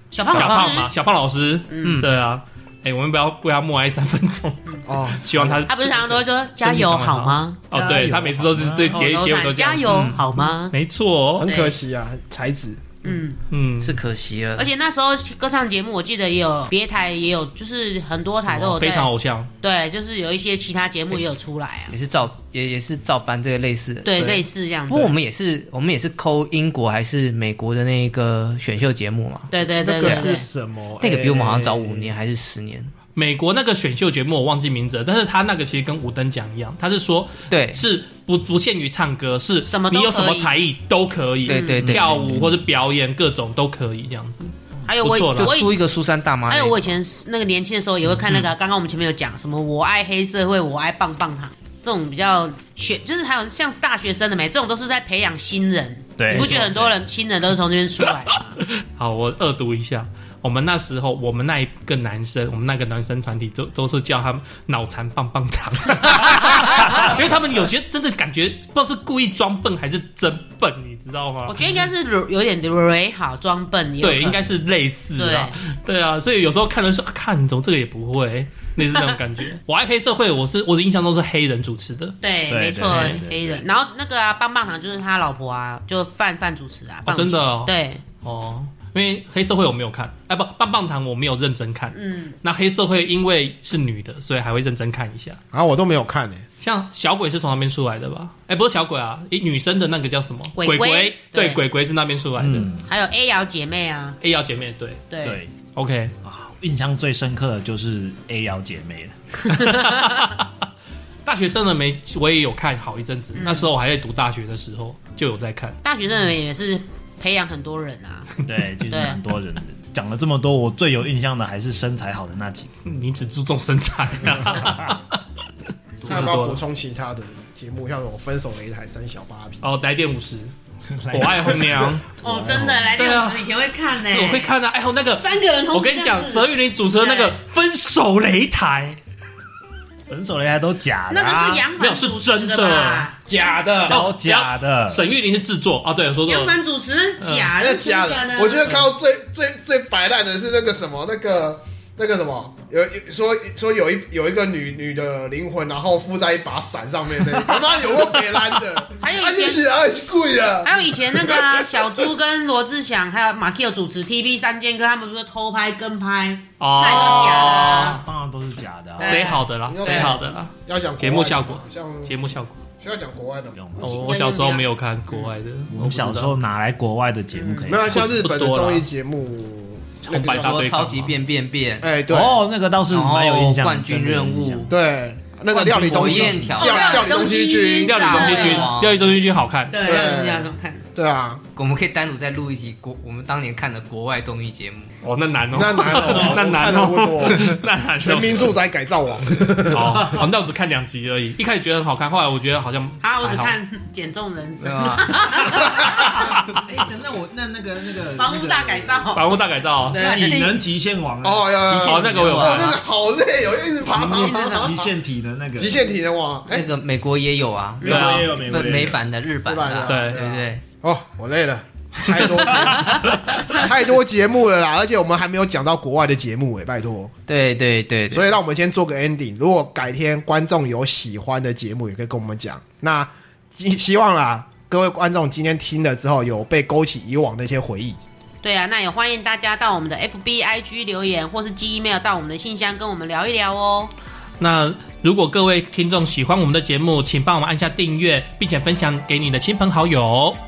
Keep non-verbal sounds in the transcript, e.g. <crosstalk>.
小胖小啊老胖师，嘛，小胖老师，嗯，对啊，哎、我们不要为他默哀三分钟， <laughs> 哦，希望他他不是常常都会说加油好吗？哦，对加油他每次都是最好结哦结尾看都这嗯加样，油好吗？没错，很可惜啊，才子嗯，嗯，是可惜了。而且那时候歌唱节目，我记得也有别台也有，就是很多台都有在哦非常偶像，对，就是有一些其他节目也有出来啊，也是照也也是照搬这个类似的，对，类似这样子不过。我们也是我们也是抠英国还是美国的那个选秀节目嘛，对对对那对个对是，什么？那个比我们好像哎早五年还是十年。美国那个选秀节目我忘记名字了，但是他那个其实跟五等奖一样，他是说对是不不限于唱歌，是什么都你有什么可以才艺都可以，对对对对跳舞或是表演各种都可以这样子。还有不我错啦我就以出一个苏珊大妈那还个，有我以前是那个年轻的时候也会看那个啊，刚刚我们前面有讲什么“我爱黑社会”“我爱棒棒糖”这种比较学，就是还有像大学生的没，这种都是在培养新人。对你不觉得很多人新人都是从这边出来的吗？好，我恶毒一下。我们那时候，我们那一个男生，我们那个男生团体都都是叫他们脑残棒棒糖， <laughs> 因为他们有些真的感觉不知道是故意装笨还是真笨，你知道吗我？觉得应该是有有点蕊好装笨，也有可嗯对，能应该是类似啊，对啊，所以有时候看人说，啊看你怎么这个也不会，类似那 <laughs> 种感觉。我爱黑社会，我是我的印象中是黑人主持的，对，对没错对对，黑人。然后那个啊，棒棒糖就是他老婆啊，就范范主持啊，哦，棒主持真的哦，对，哦，因为黑社会我没有看，哎不，棒棒糖我没有认真看，嗯，那黑社会因为是女的，所以还会认真看一下。啊，我都没有看呢。像小鬼是从那边出来的吧？哎、不是小鬼啊，诶女生的那个叫什么？鬼鬼鬼对，对鬼鬼是那边出来的。嗯，还有 A 瑶姐妹啊， A 瑶姐妹对对，对，OK，啊，印象最深刻的就是 A 幺姐妹了，大学生的没我也有看好一阵嗯子，那时候我还在读大学的时候就有在看。大学生们也是培养很多人啊，对，就是对很多人的。讲了这么多，我最有印象的还是身材好的那几个。 <laughs> 你只注重身材、啊，还有没有补充其他的节目？像我分手擂台三小八匹， <laughs> 哦，来电五十，我爱红娘，哦，真的，来电对啊以前会看呢我会，看啊， <laughs> 哎呦那个，三个人我跟你讲，佘玉玲主持的那个分手擂台，分手擂台都假的、那啊，个是杨没有凡是主持真的的吧？假的哦都假的， <laughs> 沈玉玲是制作啊，对，我说错杨了，凡主持那是假那嗯的，假真的啊，我觉得看到最最最白烂的是那个什么，那个那个什么，有有说说有一有一个女女的灵魂，然后附在一把伞上面那个，他妈有个北烂的，还有以他前一起啊，贵啊，还有以前那个啊，小猪跟罗志祥，还有马 Q 主持 TV 三剑客，他们是不是偷拍跟拍？哦那个假的啊当然都是假的、啊。谁好的啦，对谁好的啦。要讲国外的节目效果像节目效果。需要讲国外的吗不。用我我小时候没有看国外的，我们小时候哪来国外的节哎目可以没看？有啊像日本的不多啦综艺节目，那红白个大叫说对抗哎超嘛级变变变，哎对哦，那个倒是然后蛮有印象的。哦冠军任务，对，那个料理东西火焰条料料理东西不君，知道料理东西君对啊，料理东西君好看。哦对，对要是这样看。对啊，我们可以单独再录一集国我们当年看的国外综艺节目。哦，那难哦，，那难哦 <laughs> 那我难看了哦， <laughs> 我多。那难哦。全民住宅改造网，哦，好，那我只看两集而已。一开始觉得很好看，后来我觉得好像好，我只还好看 <laughs> 《减重人对啊生》吧？哎，等等我那那个那个房屋大改， 《造。房屋大改造》哦。对体能极限王啊，哦呀，好，那个我有啊哦，那看个。好累哦，一直爬爬爬爬极爬，限体的那个极限体能网，那哎，个美国也有啊，美国也有，美美国也美有版的、日版的啊，日版的对不对？哦，我累了，太多节目 <laughs> 太多节目了啦，而且我们还没有讲到国外的节目哎，拜托，对对对对，所以让我们先做个 ending。如果改天观众有喜欢的节目，也可以跟我们讲。那希希望啦，各位观众今天听了之后，有被勾起以往的一些回忆。对啊，那也欢迎大家到我们的 FB、IG 留言，或是寄 email 到我们的信箱跟我们聊一聊哦。那如果各位听众喜欢我们的节目，请帮我们按下订阅，并且分享给你的亲朋好友。